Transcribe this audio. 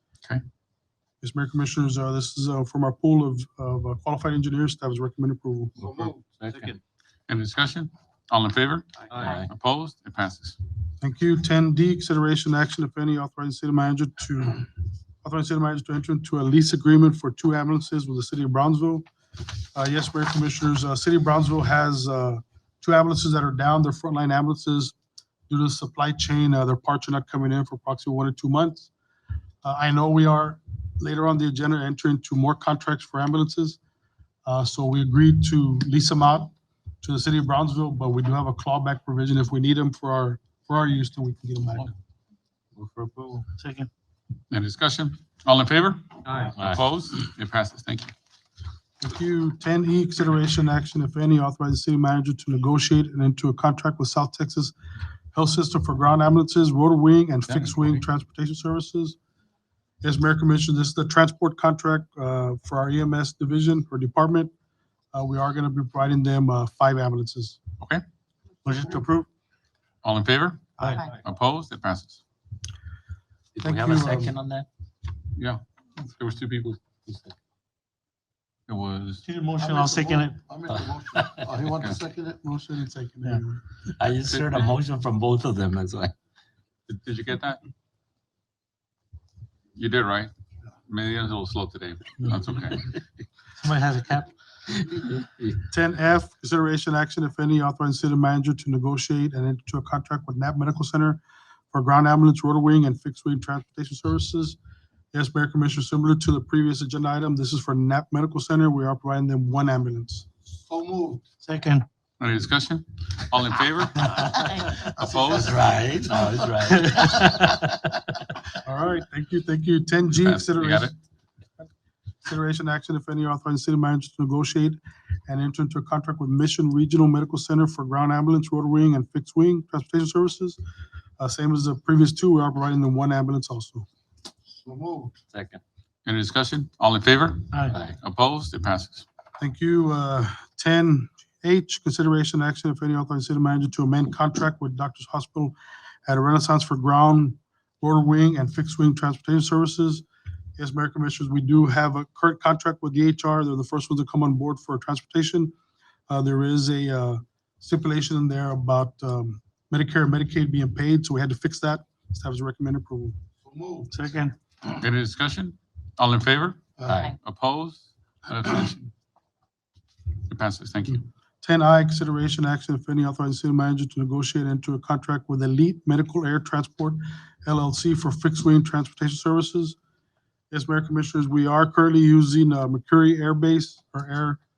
Okay. Yes, Mayor Commissioners, uh, this is uh, from our pool of- of uh, qualified engineers. Staff is recommending approval. So moved. Second. Second. Any discussion? All in favor? Aye. Opposed? It passes. Thank you. Ten D, consideration action, if any, authorizing city manager to, authorizing city manager to enter into a lease agreement for two ambulances with the city of Brownsville. Uh, yes, Mayor Commissioners, uh, City of Brownsville has, uh, two ambulances that are down, they're frontline ambulances. Due to the supply chain, uh, their parts are not coming in for approximately one or two months. Uh, I know we are later on the agenda entering into more contracts for ambulances. Uh, so we agreed to lease them out to the city of Brownsville, but we do have a clawback provision if we need them for our for our use till we can get them back. Move for approval. Second. Any discussion? All in favor? Aye. Opposed? It passes. Thank you. Thank you. Ten E, consideration action, if any, authorize the city manager to negotiate and enter a contract with South Texas Health System for ground ambulances, rotor wing, and fixed wing transportation services. Yes, Mayor Commissioner, this is the transport contract uh, for our EMS division or department. Uh, We are going to be providing them uh, five ambulances. Motion to approve. All in favor? Aye. Opposed? It passes. Did Thank we have a you, um, second on that? Yeah. There was two people. It was, Need a motion, I'll second it. I'll make the motion. Oh, he wants to second it? Motion and second. Yeah. I just heard a motion from both of them, that's why. did- did you get that? You did, right? Maybe I was a little slow today, but that's okay. Somebody has a cap. Ten F, consideration action, if any, authorizing city manager to negotiate and enter into a contract with NAP Medical Center for ground ambulance, rotor wing, and fixed wing transportation services. Yes, Mayor Commissioner, similar to the previous agenda item, this is for NAP Medical Center. We are providing them one ambulance. So moved. Second. Any discussion? All in favor? Opposed? That's right, no, that's right. All right, thank you, thank you. Ten G, You got consideration. it? Consideration action, if any, authorizing city manager to negotiate and enter into a contract with Mission Regional Medical Center for ground ambulance, rotor wing, and fixed wing transportation services. Uh, same as the previous two, we are providing them one ambulance also. So moved. Second. Any discussion? All in favor? Aye. Aye. Opposed? It passes. Thank you. Uh, Ten H, consideration action, if any, authorizing city manager to amend contract with Doctors Hospital at Renaissance for ground, rotor wing, and fixed wing transportation services. Yes, Mayor Commissioners, we do have a current contract with DHR. They're the first ones to come on board for transportation. Uh, There is a uh, stipulation in there about um, Medicare and Medicaid being paid, so we had to fix that. Staff is recommending approval. So moved. Second. Any discussion? All in favor? Aye. Opposed? An abstention? It passes. Thank you. Ten I, consideration action, if any, authorizing city manager to negotiate and enter a contract with Elite Medical Air Transport LLC for fixed wing transportation services. Yes, Mayor Commissioners, we are currently using uh, Mercury Air Base or Air.